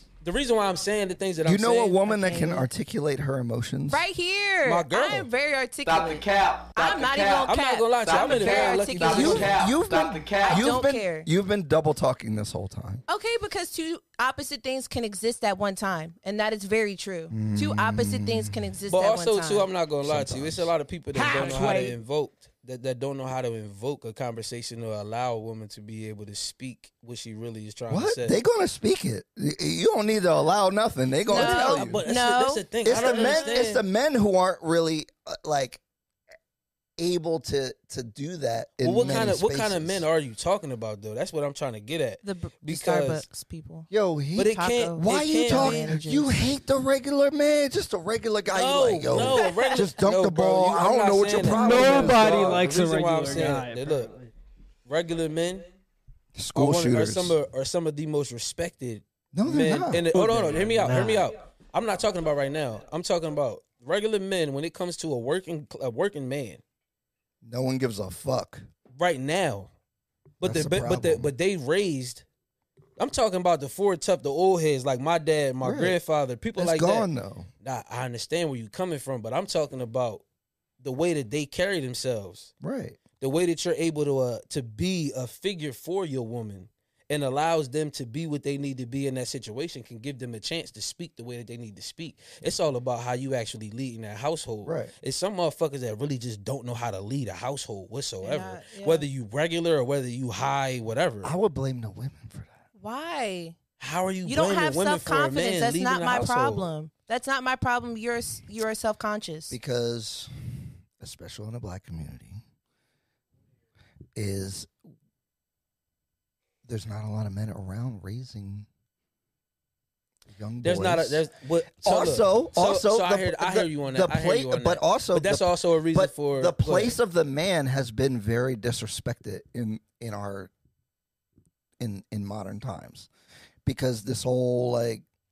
the reason why I'm saying the things that you I'm know a saying, woman that Okay. can articulate her emotions. Right here, My girl. I am very Stop the articulate. cap. Stop I'm the not even cap. gonna I'm not cap. gonna lie to you, I'm in a very very lucky articulate. position. You, Stop you've the cap. been Stop the cap. I you've don't been care. you've been double talking this whole time. Okay, because two opposite things can exist at one time, and that is very true. Two opposite things can exist but at also one time. too, I'm not gonna lie to you. It's a lot of people that don't know how Halfway. to invoke that, that don't know how to invoke a conversation or allow a woman to be able to speak what she really is trying What? to say. They gonna speak it. Y- You don't need to allow nothing. They gonna No. tell you. Uh, but that's, No. the, that's the thing. it's I the don't men. understand. It's the men who aren't really uh, like able to to do that. In well, what many kind of what kind of spaces. men are you talking about though? That's what I'm trying to get at. the, b- the Because- Starbucks people. Yo, he. But it Taco. can't. why it you can't talking? be- managers. You hate the regular man, just a regular guy. No, you like, yo, no, a regular- just dunk no, the bro, ball. you- I I'm don't not know what your saying that. problem is. Nobody dog. The likes a reason why I'm regular saying guy. that, look, apparently. Regular men are, School one, of- are shooters. some of, are some of the most respected no, they're men. not. And hold on, hold on, hear me out. Hear me Nah. out. I'm not talking about right now. I'm talking about regular men. When it comes to a working a working man, no one gives a fuck. right now, but That's the, the but but the, problem. but they raised. I'm talking about the four tough, the old heads like my dad, my Right. grandfather, people It's like that. gone though. Now, I understand where you're coming from, but I'm talking about the way that they carry themselves, Right. the way that you're able to uh, to be a figure for your woman and allows them to be what they need to be in that situation can give them a chance to speak the way that they need to speak. It's all about how you actually lead in that household. Right. It's some motherfuckers that really just don't know how to lead a household whatsoever. They're not- yeah. Whether you regular or whether you high, whatever. I would blame the women for that. Why? How are you? You don't blaming have women self for a man confidence. That's leading not a my household? problem. That's not my problem. You're s- you are self conscious. Because, especially in the black community, is there's not a lot of men around raising young boys. There's not a there's what so look, also, so- also, so I the- hear I the- hear you on the that. I hear pla- you on but that. also but that's the- also a reason but for the go ahead. place of the man has been very disrespected in in our in in modern times because this whole like